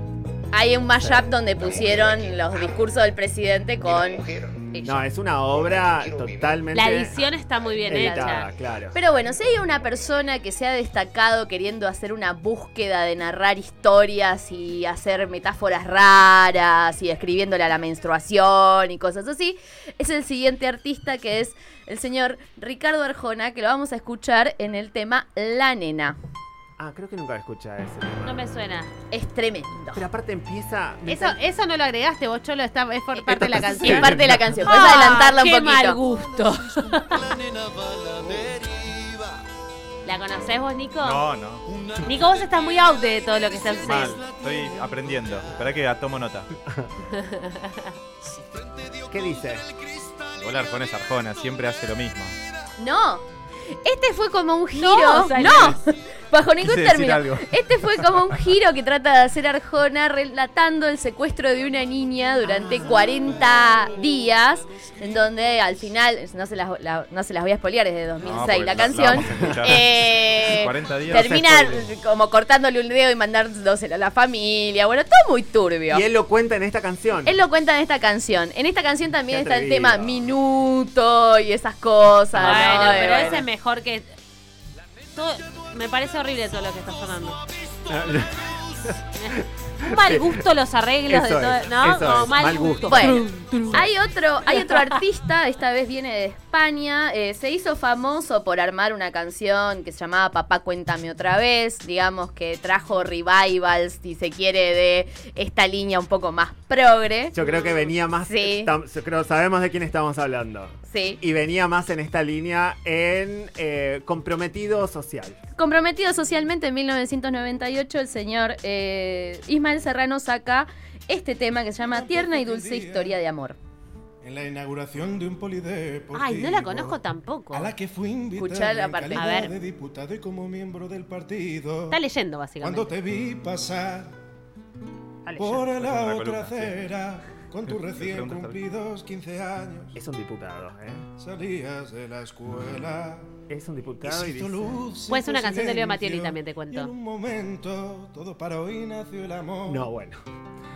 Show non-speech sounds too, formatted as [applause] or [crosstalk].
Hay un mashup donde pusieron los discursos del presidente Y la con mujer ella. No, es una obra totalmente. La edición está muy bien editada, hecha. claro. Pero bueno, si hay una persona que se ha destacado queriendo hacer una búsqueda de narrar historias y hacer metáforas raras y escribiéndole a la menstruación y cosas así, es el siguiente artista que es el señor Ricardo Arjona, que lo vamos a escuchar en el tema La Nena. Ah, creo que nunca escuché ese. No me suena. Es tremendo. Pero aparte empieza. me Eso, encanta- eso no lo agregaste, vos cholo, está, es por parte de la Es canción. parte de la canción, puedes adelantarla un Ah, Qué poquito. mal gusto. ¿La conocés vos, Nico? No, no. Nico, vos estás muy out de todo lo que está Mal. sucediendo. Estoy aprendiendo. Espera que tomo nota. ¿Qué dice? Hola, Arjona es Arjona. Siempre hace lo mismo. No. Este fue como un giro. No, No, Sal- bajo ningún Quise decir término. algo. Este fue como un giro que trata de hacer Arjona relatando el secuestro de una niña durante Ah. 40 días, en donde al final, no se las, la- no se las voy a spoilear, es de No, 2006 porque la la- la canción. vamos a escuchar. [laughs] Eh, 40 días. termina No se spoile. como cortándole un dedo y mandándoselo a la familia. Bueno, todo muy turbio. Y él lo cuenta en esta canción. Él lo cuenta en esta canción. En esta canción también Qué está el atrevido. tema minuto y esas cosas. Bueno, ¿no? pero Bueno. ese es mejor que. todo- me parece horrible todo lo que está sonando. Un mal gusto los arreglos Eso de todo. es, ¿No? eso Como es, mal, mal gusto. gusto. Bueno, hay otro, hay otro artista, esta vez viene de España, eh, se hizo famoso por armar una canción que se llamaba Papá Cuéntame otra vez, digamos que trajo revivals, si se quiere, de esta línea un poco más progre. [laughs] Yo creo que venía más. Sí. tam- yo creo sabemos de quién estamos hablando. Sí. Y venía más en esta línea en eh, comprometido social. Comprometido socialmente en 1998, el señor eh, Ismael Serrano saca este tema que se llama Tierna y Dulce Historia de Amor. En la inauguración de un polideportivo. Ay, no la conozco tampoco. A la que fui invitado Escuchá la en parte. calidad A ver. de diputado y como miembro del partido. Está leyendo, Cuando básicamente. te vi pasar Está leyendo. por la una columna, otra sí. acera con tus recién pregunta está bien. cumplidos 15 años, Es un diputado, ¿eh? salías de la escuela. Es un diputado y Puede dice. Pues una canción de Leo Mattioli también, te cuento. En un momento, todo para hoy nació el amor. No, bueno.